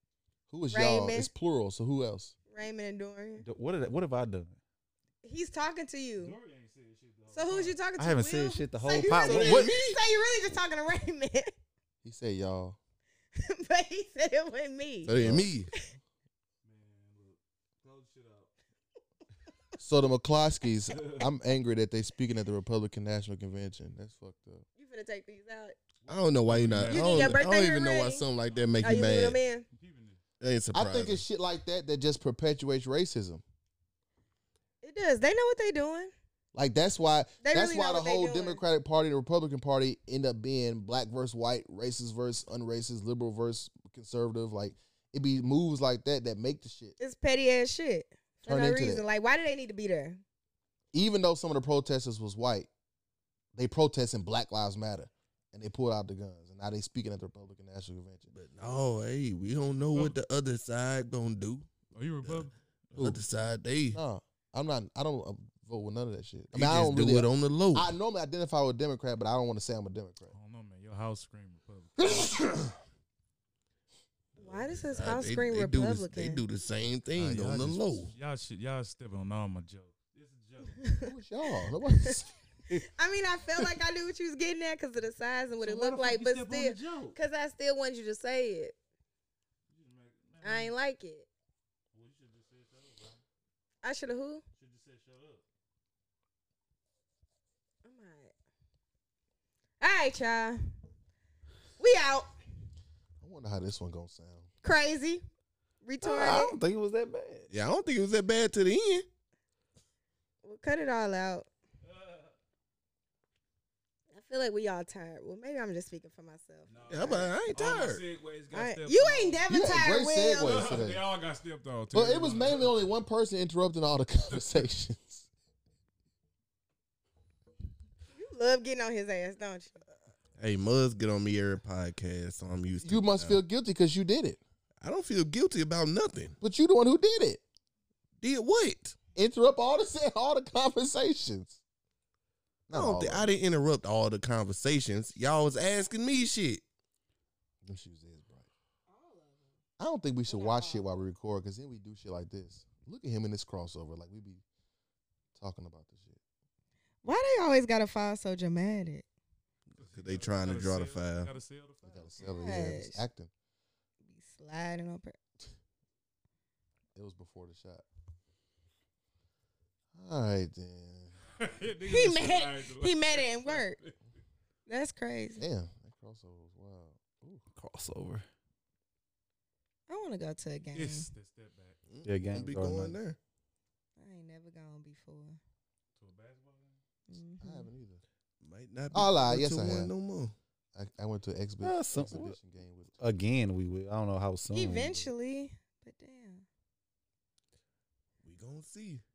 Who is y'all? Raymond. It's plural. So who else? Raymond and Dorian. What did I- What have I done? He's talking to you. Dorian ain't said shit the whole So who's time. you talking to? I haven't Will? said shit the So whole you pod. Really, What- So you really just talking to Raymond. He said y'all. but he said it was me. That ain't me. So the McCloskeys. I'm angry that they speaking at the Republican National Convention. That's fucked up. You finna take these out. I don't know why you're not. You I did don't, your I don't birthday even know why already? something like that make Are you you moving mad. them in? That ain't I surprising. think it's shit like that that just perpetuates racism. It does. They know what they doing. Like that's why They that's really why know the what they whole doing. Democratic Party, the Republican Party, end up being black versus white, racist versus unracist, liberal versus conservative. Like it be moves like that that make the shit. It's petty ass shit. For Turn no into reason. that. Like, why do they need to be there? Even though some of the protesters was white, they protesting Black Lives Matter, and they pulled out the guns, and now they speaking at the Republican National Convention. But no, hey, we don't know what the other side gonna do. Are you Republican? The other side, they, No, I'm not. I don't uh, vote with none of that shit. I they mean, I just don't do really. it on the low. I normally identify with Democrat, but I don't want to say I'm a Democrat. I don't know, man. Your house scream Republican. Why does his Uh, house they, scream they do Republican? this, they do the same thing Nah, y'all on the just- low. Y'all shit, y'all stepping on all my jokes. It's a joke. Who's y'all? Nobody's- I mean, I felt like I knew what you was getting at because of the size and what it looked like, but still, because I still wanted you to say it. I ain't like it. I should have who? All right, y'all. We out. I wonder how this one gonna sound. Crazy. I Retarded. don't think it was that bad. Yeah, I don't think it was that bad to the end. We'll cut it all out. I feel like we all tired. Well, maybe I'm just speaking for myself. Yeah, but I ain't tired. All right. You ain't never You had tired, great Will. segues They today. all got stepped on. too. But it was mainly only one person interrupting all the conversations. You love getting on his ass, don't you? Hey, Muzz get on me every podcast, so I'm used to You it must now. feel guilty because you did it. I don't feel guilty about nothing. But you the one who did it. Did what? Interrupt all the all the conversations. I No, don't think I didn't interrupt all the conversations. Y'all was asking me shit. Them shoes is bright. I don't think we should watch shit while we record because then we do shit like this. Look at him in this crossover, like we be talking about this shit. Why they always gotta fall so dramatic? They trying to Gotta draw the sell- file. gotta sell the They file. gotta sell it. Yeah, just Yes. acting. Be sliding on. pur- It was before the shot. All right then. Niggas He just made lied it. to He us. made it and work. That's crazy. Damn, that crossover was wild. Ooh. Crossover. I want to go to a game. It's the step back Yeah, Don't games be are going nice. there. I ain't never gone before. to a basketball game. Mhm. I haven't either. Might not be I lied. going Yes, to I one have. no more. I, I went to an exhibit, Ah, some- exhibition game with. Again, we will. I don't know how soon. Eventually, but damn. We gonna see.